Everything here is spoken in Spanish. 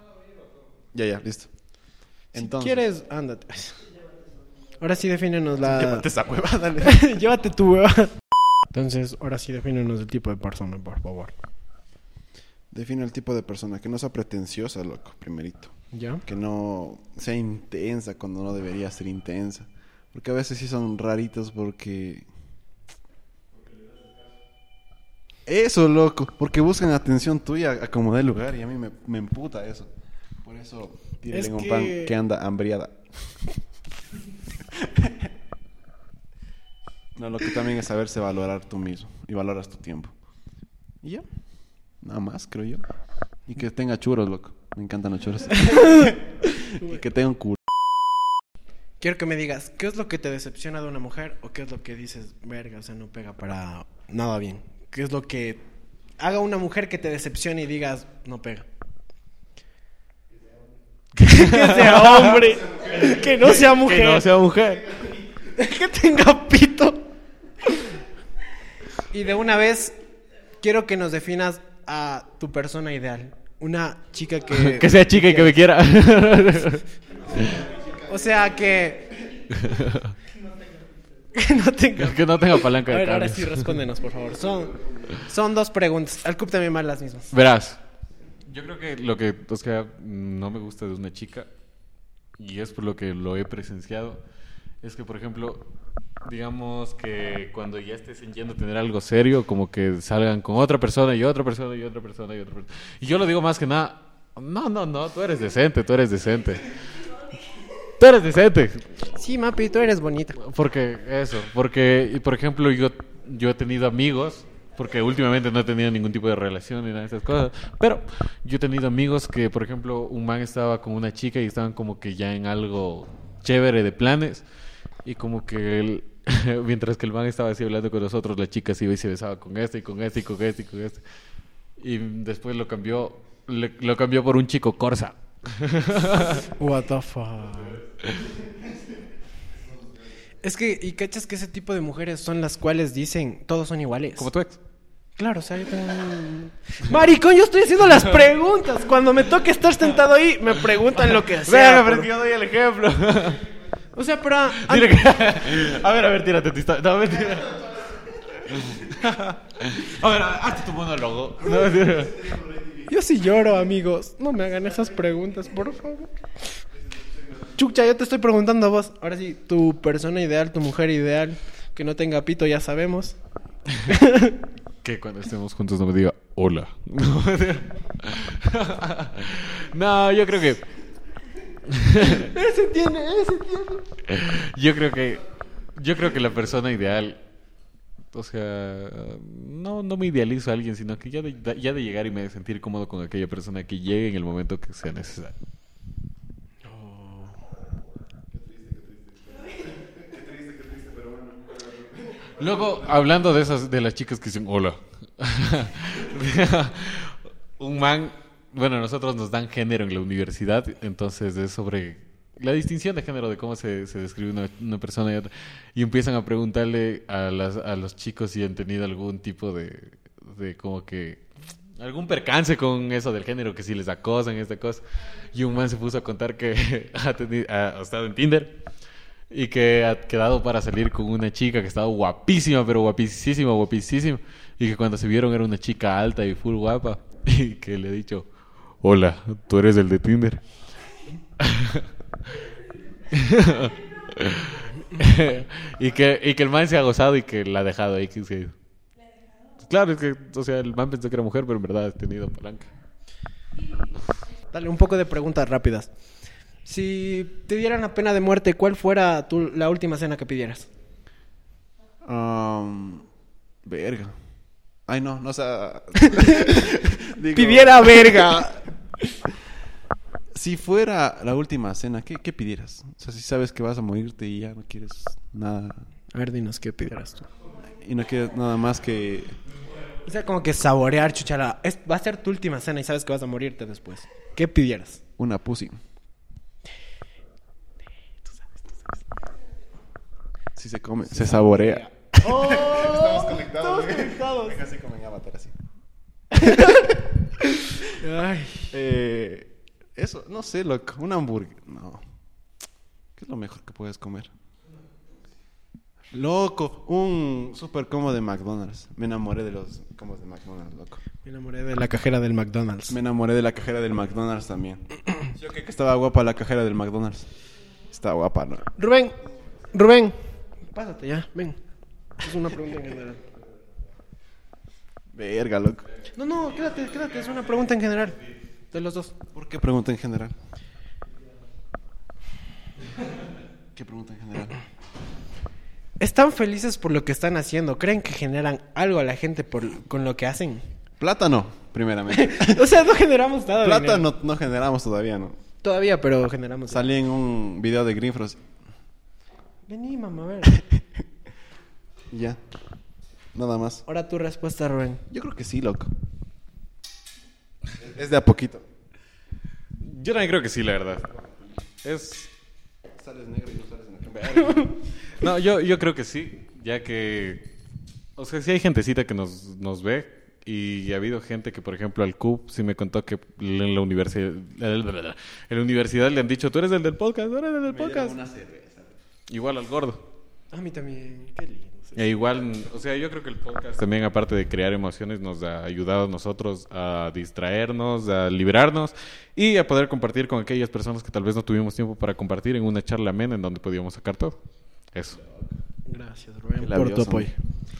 Ya, ya, listo. Si quieres, ándate. Ahora sí defínenos la... Llévate esa hueva, dale. Llévate tu hueva. Entonces, ahora sí defínenos el tipo de persona, por favor. Define el tipo de persona. Que no sea pretenciosa, loco, primerito. ¿Ya? que no sea intensa cuando no debería ser intensa. Porque a veces sí son raritos porque... Eso, loco. Porque buscan atención tuya a como dé lugar y a mí me, me emputa eso. Por eso, tírenle Es en un que- pan que anda hambriada. no, lo que también es saberse valorar tú mismo y valoras tu tiempo. Y ya. Nada más, creo yo. Y que tenga churros, loco. Me encantan los churros. y que tenga un culo. quiero que me digas, ¿qué es lo que te decepciona de una mujer o qué es lo que dices, verga, o sea, no pega para nada bien? ¿Qué es lo que haga una mujer que te decepcione y digas, no pega? que sea hombre, que no sea mujer, Que no sea mujer. que tenga pito. Y de una vez, quiero que nos definas a tu persona ideal. Una chica que... Que sea chica y que me quiera. O sea, que... que no tenga... que no tenga palanca A de ver, ahora sí, respóndenos, por favor. Son, son dos preguntas. Al CUP también van las mismas. Verás, yo creo que lo que o sea, no me gusta de una chica, y es por lo que lo he presenciado, es que, por ejemplo, digamos que cuando ya estés yendo a tener algo serio, como que salgan con otra persona y otra persona y otra persona y otra persona. Y yo lo digo más que nada, no, no, no, tú eres decente, tú eres decente. Tú eres decente. Sí, Mapi, tú eres bonita. Porque eso, porque, y por ejemplo, yo, yo he tenido amigos, porque últimamente no he tenido ningún tipo de relación ni nada de esas cosas, pero yo he tenido amigos que, por ejemplo, un man estaba con una chica y estaban como que ya en algo chévere de planes, y como que él, mientras que el man estaba así hablando con nosotros, la chica se iba y se besaba con este y con este y con este y con este. Y después lo cambió, le- lo cambió por un chico Corsa. What the fuck. Es que, y cachas que ese tipo de mujeres son las cuales dicen, todos son iguales. Como tu ex. Claro, o sea, yo tengo Maricón, yo estoy haciendo las preguntas. Cuando me toque estar sentado ahí, me preguntan lo que sea. Venga, pero por- que yo doy el ejemplo. O sea, pero... que- A ver, a ver, tírate tu historia. No, mentira. A ver, hazte tu monólogo. No, mentira. Yo sí lloro, amigos. No me hagan esas preguntas, por favor. Chucha, yo te estoy preguntando a vos. Ahora sí, tu persona ideal, tu mujer ideal, que no tenga pito, ya sabemos. Que cuando estemos juntos no me diga hola. No, yo creo que. Ese tiene, ese tiene. Yo creo que. Yo creo que la persona ideal. O sea, no, no me idealizo a alguien, sino que ya de, ya de llegar y me de sentir cómodo con aquella persona que llegue en el momento que sea necesario. Luego, hablando de esas, de las chicas que dicen hola. Un man, bueno, nosotros nos dan género en la universidad, entonces es sobre la distinción de género, de cómo se, se describe una, persona y otra. Y empiezan a preguntarle a, las, a los chicos si han tenido algún tipo de, de como que algún percance con eso del género, que si les acosan, esta cosa. Y un man se puso a contar que ha estado en Tinder y que ha quedado para salir con una chica que estaba guapísima, pero guapísima, guapísima. Y que cuando se vieron era una chica alta y full guapa. Y que le he dicho, hola, tú eres el de Tinder. y, que, y que el man se ha gozado y que la ha dejado ahí. Claro, es que, o sea, el man pensó que era mujer, pero en verdad ha tenido palanca. Dale un poco de preguntas rápidas. Si te dieran la pena de muerte, ¿cuál fuera tu, la última cena que pidieras? Um, verga. Ay, no, no, o sea... digo, Pidiera verga. Si fuera la última cena, ¿qué, ¿qué pidieras? O sea, si sabes que vas a morirte y ya no quieres nada... A ver, dinos qué pidieras tú. Y no quieres nada más que... O sea, como que saborear, chuchala. Es, va a ser tu última cena y sabes que vas a morirte después. ¿Qué pidieras? Una pussy. Se come, se saborea. ¡Oh! Estamos conectados. Estamos conectados. Así como en Avatar, así. Ay. Eh, eso, no sé, loco. Un hamburguesa. No. ¿Qué es lo mejor que puedes comer? Loco, un super combo de McDonald's. Me enamoré de los combos de McDonald's, loco. Me enamoré de la cajera del McDonald's. Me enamoré de la cajera del McDonald's también. Yo creo que estaba guapa la cajera del McDonald's. Estaba guapa, ¿no? Rubén, Rubén, pásate ya, ven. Es una pregunta en general. Verga, loco. No, no, quédate, quédate, es una pregunta en general. De los dos. ¿Por qué pregunta en general? ¿Qué pregunta en general? ¿Están felices por lo que están haciendo? ¿Creen que generan algo a la gente por, con lo que hacen? Plátano, primeramente. o sea, no generamos nada. de Plata dinero. no, no generamos todavía, ¿no? Todavía, pero generamos. Salí en un video de Greenfrost. Vení, mamá, a ver. Ya. Nada más. Ahora tu respuesta, Rubén. Yo creo que sí, loco. Es de a poquito. Yo también creo que sí, la verdad. Es... Sales negro y no sales en la No, yo, yo creo que sí, ya que... O sea, sí hay gentecita que nos, nos ve y ha habido gente que, por ejemplo, al CUP sí me contó que en la universidad, en la universidad le han dicho, tú eres el del podcast, tú eres el del podcast. Igual al gordo. A mí también. Qué lindo. sí. E igual, o sea, yo creo que el podcast también, aparte de crear emociones, nos ha ayudado a nosotros a distraernos, a liberarnos y a poder compartir con aquellas personas que tal vez no tuvimos tiempo para compartir en una charla amena en donde podíamos sacar todo. Eso. Gracias, Rubén, Qué por tu apoyo.